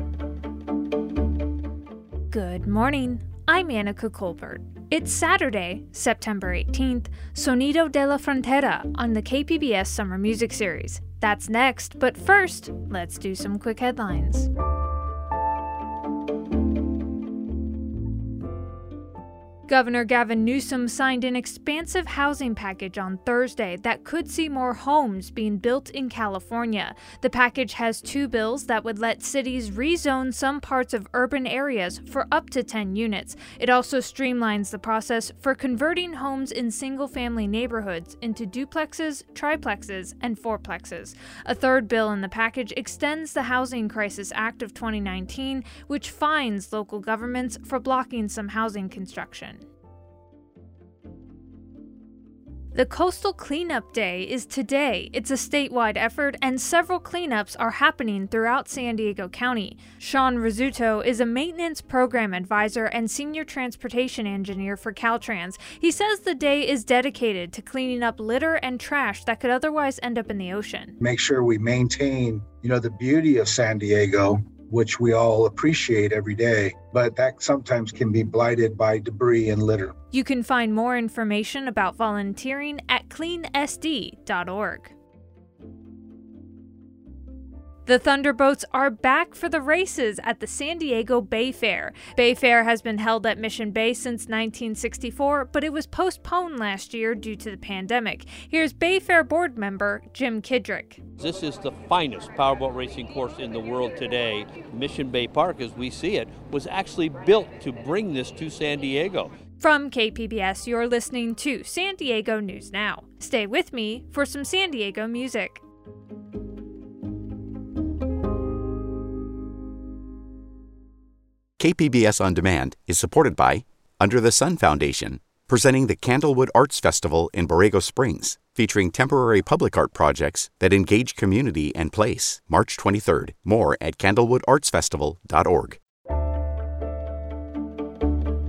Good morning. I'm Anica Colbert. It's Saturday, September 18th, Sonido de la Frontera on the KPBS Summer Music Series. That's next, but first, let's do some quick headlines. Governor Gavin Newsom signed an expansive housing package on Thursday that could see more homes being built in California. The package has two bills that would let cities rezone some parts of urban areas for up to 10 units. It also streamlines the process for converting homes in single family neighborhoods into duplexes, triplexes, and fourplexes. A third bill in the package extends the Housing Crisis Act of 2019, which fines local governments for blocking some housing construction. The Coastal Cleanup Day is today. It's a statewide effort, and several cleanups are happening throughout San Diego County. Sean Rizzuto is a maintenance program advisor and senior transportation engineer for Caltrans. He says the day is dedicated to cleaning up litter and trash that could otherwise end up in the ocean. Make sure we maintain, you know, the beauty of San Diego which we all appreciate every day, but that sometimes can be blighted by debris and litter. You can find more information about volunteering at cleansd.org. The Thunderboats are back for the races at the San Diego Bay Fair. Bay Fair has been held at Mission Bay since 1964, but it was postponed last year due to the pandemic. Here's Bay Fair board member Jim Kidrick. This is the finest powerboat racing course in the world today. Mission Bay Park, as we see it, was actually built to bring this to San Diego. From KPBS, you're listening to San Diego News Now. Stay with me for some San Diego music. KPBS On Demand is supported by Under the Sun Foundation, presenting the Candlewood Arts Festival in Borrego Springs, featuring temporary public art projects that engage community and place. March 23rd. More at candlewoodartsfestival.org.